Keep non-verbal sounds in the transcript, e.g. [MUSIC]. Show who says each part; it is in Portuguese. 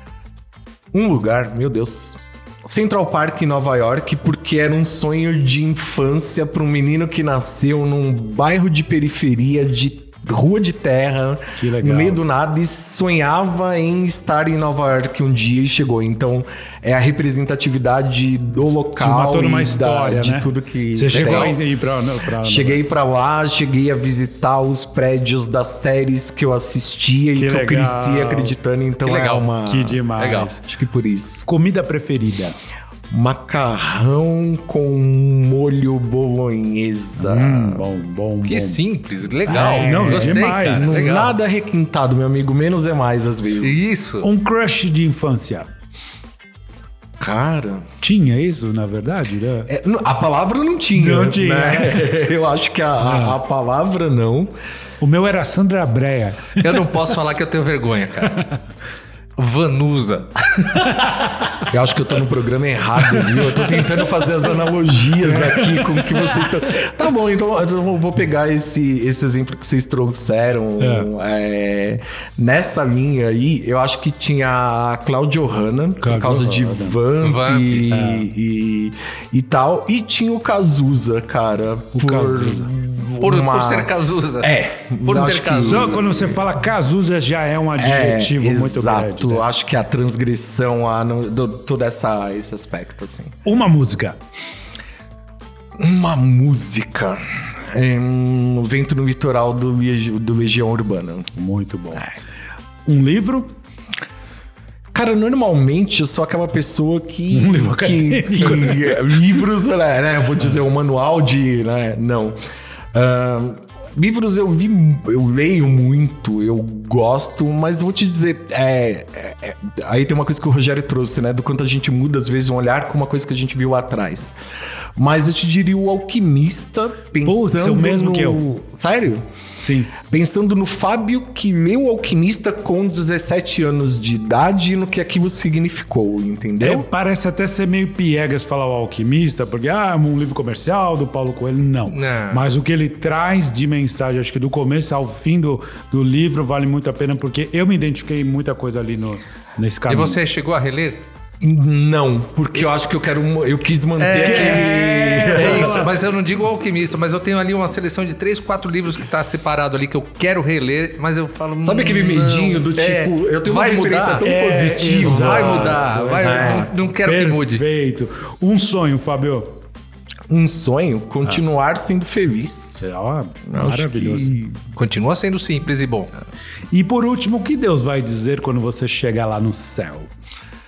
Speaker 1: Um lugar, meu Deus. Central Park em Nova York, porque era um sonho de infância para um menino que nasceu num bairro de periferia de rua de terra,
Speaker 2: Que legal.
Speaker 1: no meio do nada, e sonhava em estar em Nova York um dia e chegou. Então, é a representatividade do local
Speaker 2: toda uma
Speaker 1: e da-
Speaker 2: história,
Speaker 1: de
Speaker 2: né?
Speaker 1: tudo que
Speaker 2: Você chegou
Speaker 1: tem.
Speaker 2: a ir pra... pra
Speaker 1: Cheguei pra lá, cheguei a visitar os prédios das séries que eu assistia e
Speaker 2: Que
Speaker 1: que eu
Speaker 2: legal.
Speaker 1: cresci acreditando. Então
Speaker 3: Que legal.
Speaker 1: é uma.
Speaker 2: Que demais.
Speaker 3: Legal.
Speaker 1: Acho que por isso.
Speaker 2: Comida preferida.
Speaker 1: Macarrão com molho bolonhesa.
Speaker 2: Hum, bom, bom,
Speaker 3: Que
Speaker 2: bom.
Speaker 3: simples, legal.
Speaker 2: É, não,
Speaker 3: Gostei,
Speaker 2: demais.
Speaker 3: cara. Legal.
Speaker 1: Nada requintado, meu amigo. Menos é mais às vezes.
Speaker 3: Isso.
Speaker 2: Um crush de infância.
Speaker 1: Cara.
Speaker 2: Tinha isso, na verdade, né?
Speaker 1: é, a palavra não tinha.
Speaker 2: Não tinha.
Speaker 1: né? [LAUGHS] Eu acho que a, a- a palavra não.
Speaker 2: O meu era Sandra Brea.
Speaker 3: Eu não posso falar que eu tenho vergonha, cara. [LAUGHS] Vanusa. [LAUGHS]
Speaker 1: Eu acho que eu tô no programa errado, viu? Eu tô tentando fazer as analogias aqui com o que vocês estão. Tá bom, então eu vou- pegar esse, esse exemplo que vocês trouxeram. é, nessa linha aí, eu acho que tinha a Claudio Hanna, por causa de. Vamp,
Speaker 3: Vamp,
Speaker 1: e,
Speaker 2: é.
Speaker 1: e, e tal. E tinha o Cazuza, cara. por
Speaker 2: Cazuza.
Speaker 3: Por,
Speaker 1: uma-
Speaker 3: por ser Cazuza.
Speaker 1: É,
Speaker 3: Por ser Cazuza.
Speaker 2: Só quando você fala Cazuza já é um
Speaker 1: É,
Speaker 2: adjetivo muito
Speaker 1: exato.
Speaker 2: grande. né?
Speaker 1: Acho que a transgressão, a, no- do, todo essa, esse aspecto, assim.
Speaker 2: Uma música.
Speaker 1: Uma música. É, um vento no litoral do, do Legião Urbana.
Speaker 2: Muito bom. Um livro.
Speaker 1: Cara, normalmente eu sou aquela pessoa que. [LAUGHS]
Speaker 2: Um livro
Speaker 1: que,
Speaker 2: acadêmico,
Speaker 1: que- [LAUGHS] livros, né, né? Eu vou dizer, um manual de. Né, não. Livros eu li, eu leio muito, eu gosto, mas vou te dizer, é, é- é- aí tem uma coisa que o Rogério trouxe, né? Do quanto a gente muda, às vezes, um olhar com uma coisa que a gente viu atrás. Mas eu te diria o alquimista, pensando.
Speaker 2: é o mesmo
Speaker 1: no...
Speaker 2: que eu.
Speaker 1: Sério?
Speaker 2: Sim.
Speaker 1: Pensando no Fábio que leu o Alquimista com 17 anos de idade e no que aquilo significou,
Speaker 2: É,
Speaker 1: entendeu?
Speaker 2: parece até ser meio piegas falar o alquimista, porque ah, é um livro comercial do Paulo Coelho. Não.
Speaker 3: Não.
Speaker 2: Mas o que ele traz de mensagem, acho que do começo ao fim do, do livro vale muito a pena, porque eu me identifiquei em muita coisa ali no, nesse
Speaker 3: E
Speaker 2: caminho.
Speaker 3: você chegou a reler?
Speaker 1: Não, porque eu acho que eu quero. Eu quis manter aquele.
Speaker 3: É [LAUGHS] isso, mas eu não digo alquimista, mas eu tenho ali uma seleção de três, quatro livros que tá separado ali que eu quero reler, mas eu falo.
Speaker 1: Sabe aquele
Speaker 3: "Não,
Speaker 1: medinho do
Speaker 3: é,
Speaker 1: tipo, eu tenho
Speaker 3: vai
Speaker 1: uma referência
Speaker 3: mudar,
Speaker 1: tão
Speaker 3: é,
Speaker 1: positiva.
Speaker 3: Vai
Speaker 2: exato,
Speaker 3: mudar, vai, não, não quero que mude.
Speaker 2: Perfeito. Um sonho, Fábio.
Speaker 1: Um sonho, continuar sendo feliz.
Speaker 2: É, maravilhoso.
Speaker 1: que-
Speaker 3: Continua sendo simples e bom.
Speaker 2: E por último, o que Deus vai dizer quando você chegar lá no céu?